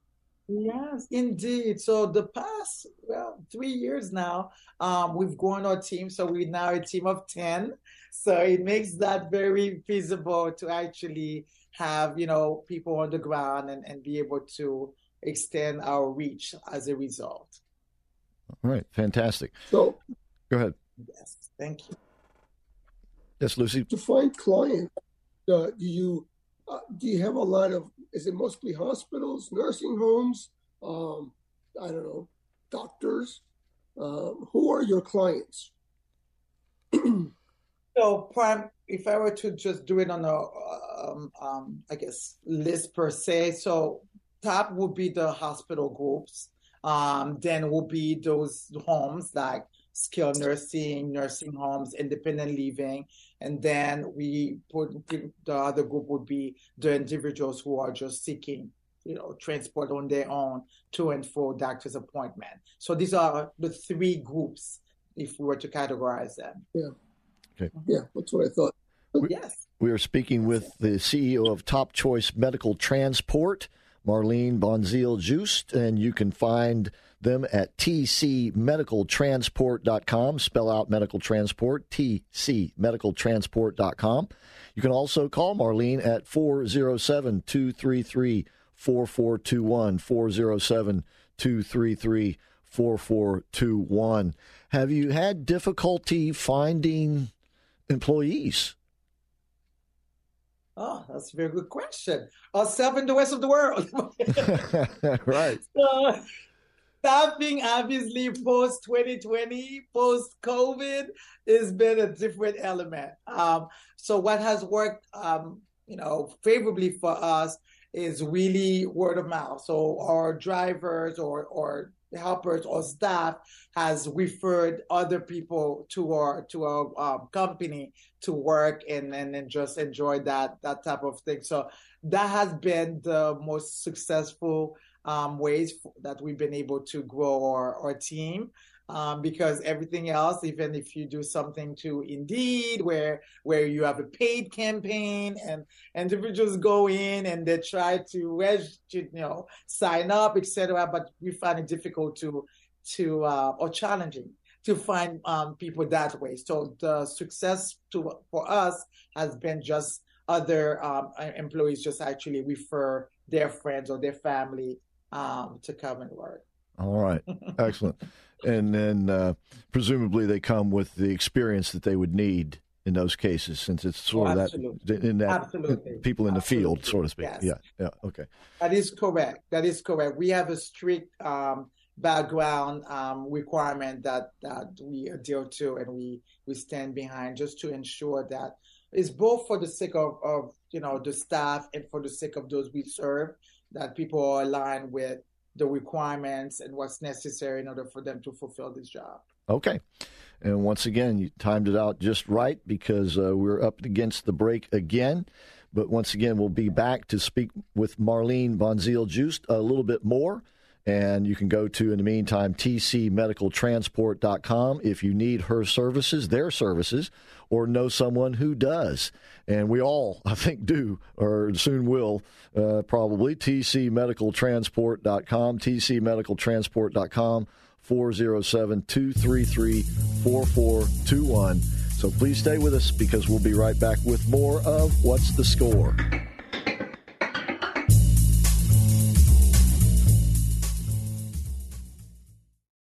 Yes, indeed. So the past well three years now, um, we've grown our team. So we're now a team of ten. So it makes that very feasible to actually have you know people on the ground and, and be able to extend our reach as a result. All right, fantastic. So go ahead. Yes, thank you. Yes, Lucy. To find clients, uh, do you uh, do you have a lot of? Is it mostly hospitals, nursing homes? Um, I don't know, doctors. Uh, who are your clients? so, prime. If I were to just do it on a, um, um, I guess, list per se, so top would be the hospital groups. Um, then will be those homes like skilled nursing, nursing homes, independent living, and then we put the other group would be the individuals who are just seeking, you know, transport on their own to and for doctor's appointment. So these are the three groups if we were to categorize them. Yeah. Okay. Yeah, that's what I thought. yes. We are speaking with the CEO of Top Choice Medical Transport, Marlyn Bonzile Juste, and you can find them at tcmedicaltransport.com. Spell out medical transport, tcmedicaltransport.com. You can also call Marlyn at 407 233 4421. 407 233 4421. Have you had difficulty finding employees? Oh, that's a very good question. Uh, Ourselves in the rest of the world. right. So, staffing, obviously, post 2020, post COVID, has been a different element. Um, so, what has worked, um, you know, favorably for us is really word of mouth. So, our drivers or or helpers or staff has referred other people to our to our um, company to work and, and and just enjoy that that type of thing. So that has been the most successful um, ways that we've been able to grow our, our team. Um, because everything else, even if you do something to Indeed, where where you have a paid campaign and individuals go in and they try to you know sign up, etc. But we find it difficult to to uh, or challenging to find um, people that way. So the success to for us has been just other um, employees just actually refer their friends or their family um, to come and work. All right, excellent. and then uh, presumably they come with the experience that they would need in those cases, since it's sort of that in that absolutely. people in absolutely. the field, so to speak. Yes. Yeah, yeah, okay. That is correct. That is correct. We have a strict um, background um, requirement that that we adhere to and we we stand behind, just to ensure that it's both for the sake of, of you know the staff and for the sake of those we serve that people are aligned with the requirements and what's necessary in order for them to fulfill this job. Okay. And once again, you timed it out just right because uh, we're up against the break again. But once again, we'll be back to speak with Marlyn Bonzile Juste a little bit more. And you can go to, in the meantime, tcmedicaltransport.com if you need her services, their services, or know someone who does. And we all, I think, do, or soon will, uh, probably. tcmedicaltransport.com, tcmedicaltransport.com, 407 233 4421. So please stay with us because we'll be right back with more of What's the Score?